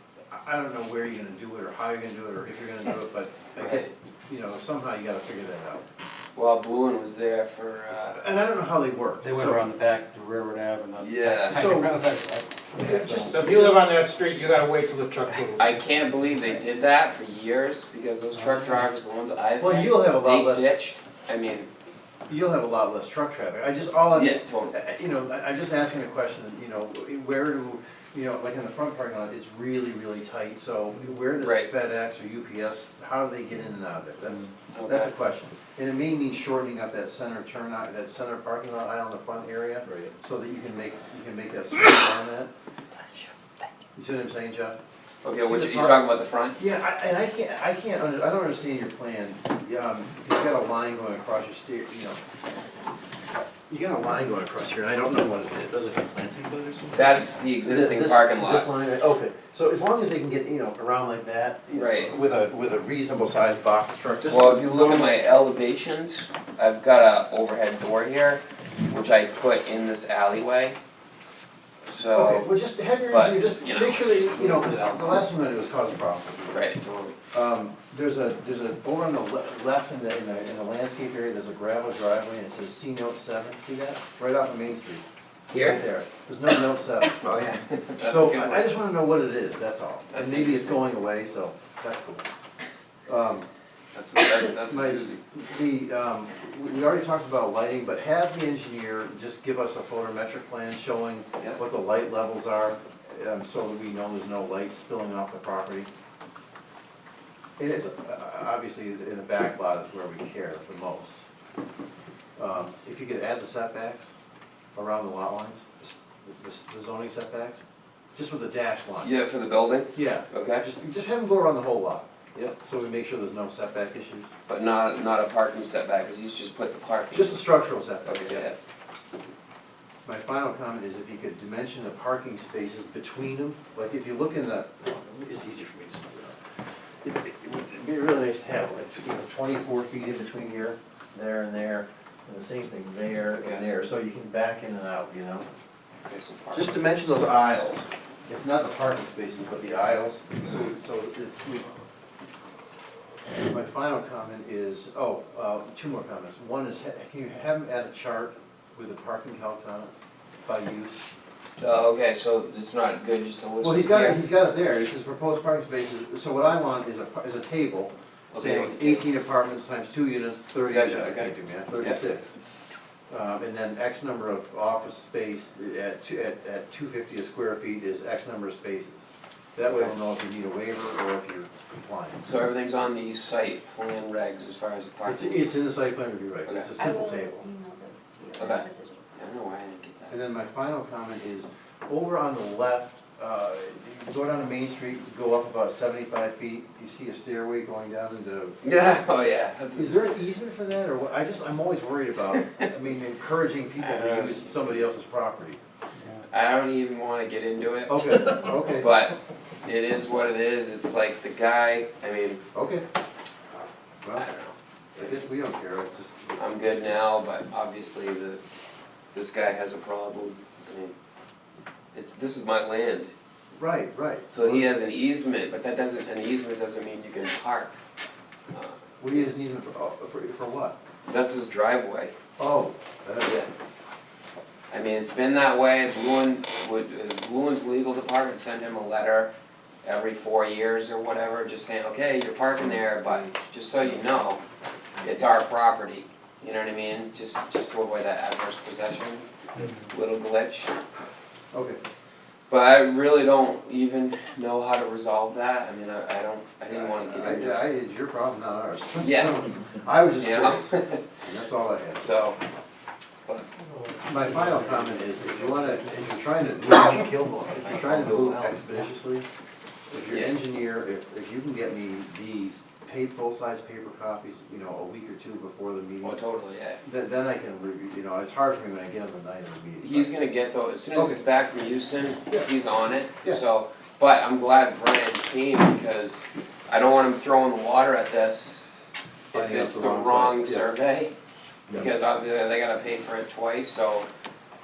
I, I don't know where you're gonna do it, or how you're gonna do it, or if you're gonna do it, but I guess, you know, somehow you gotta figure that out. Well, Balloon was there for, uh, And I don't know how they work. They went so- around the back to Railroad Avenue. not the Yeah. back. So- Railroad Ave. Yeah, just- So if you live on that street, you gotta wait till the truck moves. I can't believe they did that for years, because those truck drivers, the ones I've Uh-huh. Well, had, you'll have a lot they less, ditched, I mean, you'll have a lot less truck traffic, I just, all I'm, yeah, totally. Uh, You know, I- I'm just asking a question, you know, where do, you know, like in the front parking lot, it's really, really tight, so where does Right. FedEx or UPS, how do they get in and out of it? That's, that's a Okay. question. And it may mean shortening up that center turn, out- that center parking lot aisle in the front area, Right. so that you can make, you can make that space around that. You see what I'm saying, Jeff? Okay, what, you See the you park- talking about the front? Yeah, I- and I can't, I can't, under- I don't understand your plan, um, you've got a line going across your stair, you know. You got a line going across here, and I don't know what it is, does it have planting bud or something? That's the existing This- parking This lot, line, right, okay, so as long as they can get, you know, around like that. you know, Right. With a, with a reasonable sized box truck, just. well, if you look at my elevations, I've got a overhead door here, which I put in this alleyway. Okay, So, well, just have your but, engineer, just you know. make sure that, you- you know, 'cause the last thing I'm gonna do is cause a problem. right, totally, Um, there's a, there's a, over on the le- left in the, in the, in the landscape area, there's a gravel driveway and it says C note seven, see that? Right off of Main Street. Right here, there, there's no note seven. oh yeah, that's a So good one. I I just wanna know what it is, that's all. And That's maybe it's interesting. going away, so that's cool. Um, That's, that- that's my, amazing. the, um, we- we already talked about lighting, but have the engineer just give us a photometric plan showing Yeah. what the light levels are, um, so that we know there's no light spilling off the property. It is, uh, obviously, in the back lot is where we care the most. Um, if you could add the setbacks around the lot lines, the the zoning setbacks, just with a dash line. Yeah, for the building, Yeah, okay, just, just have them go around the whole lot, yeah, so we make sure there's no setback issues. but not, not a parking setback, cause he's just put the parking. Just a structural setback, Okay, yeah. yeah, My final comment is if you could dimension the parking spaces between them, like if you look in the, it's easier for me to stop it up. It- it would- It'd be really nice to have like, you know, twenty-four feet in between here, there and there, and the same thing there and there, so you can back in and out, you know? there's some parking. Just dimension those aisles, it's not the parking spaces, but the aisles, so, so it's. we- My final comment is, oh, uh, two more comments, one is, ha- can you have them add a chart with the parking count on it by use? Oh, okay, so it's not good just to list it here? Well, he's got it, he's got it there, it says proposed parking spaces, so what I want is a, par- is a table Okay. saying eighteen apartments times two units, thirty, I Gotcha, okay. can't do math, thirty-six. Um, and then X number of office space at two, at, at two fifty a square feet is X number of spaces. That way we'll know if you need a waiver or if you're compliant. So everything's on the site plan regs as far as the It's, parking? it's in the site plan review, right, it's a I simple will table. email those to you. Okay. I have a digital I don't know why I didn't get that. And then my final comment is, over on the left, uh, you go down to Main Street, you go up about seventy-five feet, you see a stairway going down into Yeah, oh yeah, that's, Is there an easement for that, or what, I just, I'm always worried about, I mean, encouraging people Uh, to use somebody else's property. I don't even wanna get into it, Okay, okay, but it is what it is, it's like the guy, I mean, okay. I Well, don't I know. guess we don't care, it's just, I'm good now, but obviously the, this guy has a problem, I mean, it's, this is my land, right, right. so he has an easement, but that doesn't, an easement doesn't mean you can park. Uh, What do you guys need him for, oh, for, for what? That's his driveway. Oh, uh, Yeah. I mean, it's been that way, Bluen, would, uh, Bluen's legal department send him a letter every four years or whatever, just saying, okay, you're parking there, but just so you know, it's our property, you know what I mean? Just, just to avoid that adverse possession, little glitch. okay, But I really don't even know how to resolve that, I mean, I, I don't, I didn't wanna get I, into it, I, it's your problem, not ours. Yeah. I was just you know? curious, and that's all I had. So, My final comment is, if you wanna, if you're trying to move, if you're trying to move expeditiously, if your Yeah. engineer, if, if you can get me these paid full-size paper copies, you know, a week or two before the meeting, well, oh, totally, yeah. then, then I can review, you know, it's hard for me when I get on the night of the meeting. He's gonna get though, as soon as he's Okay. back from Houston, Yeah. he's on it, Yeah. so, but I'm glad Brian came because I don't want him throwing the water at this. If Finding out it's the the wrong wrong size, yeah. survey, Yeah. because obviously they gotta pay for it twice, so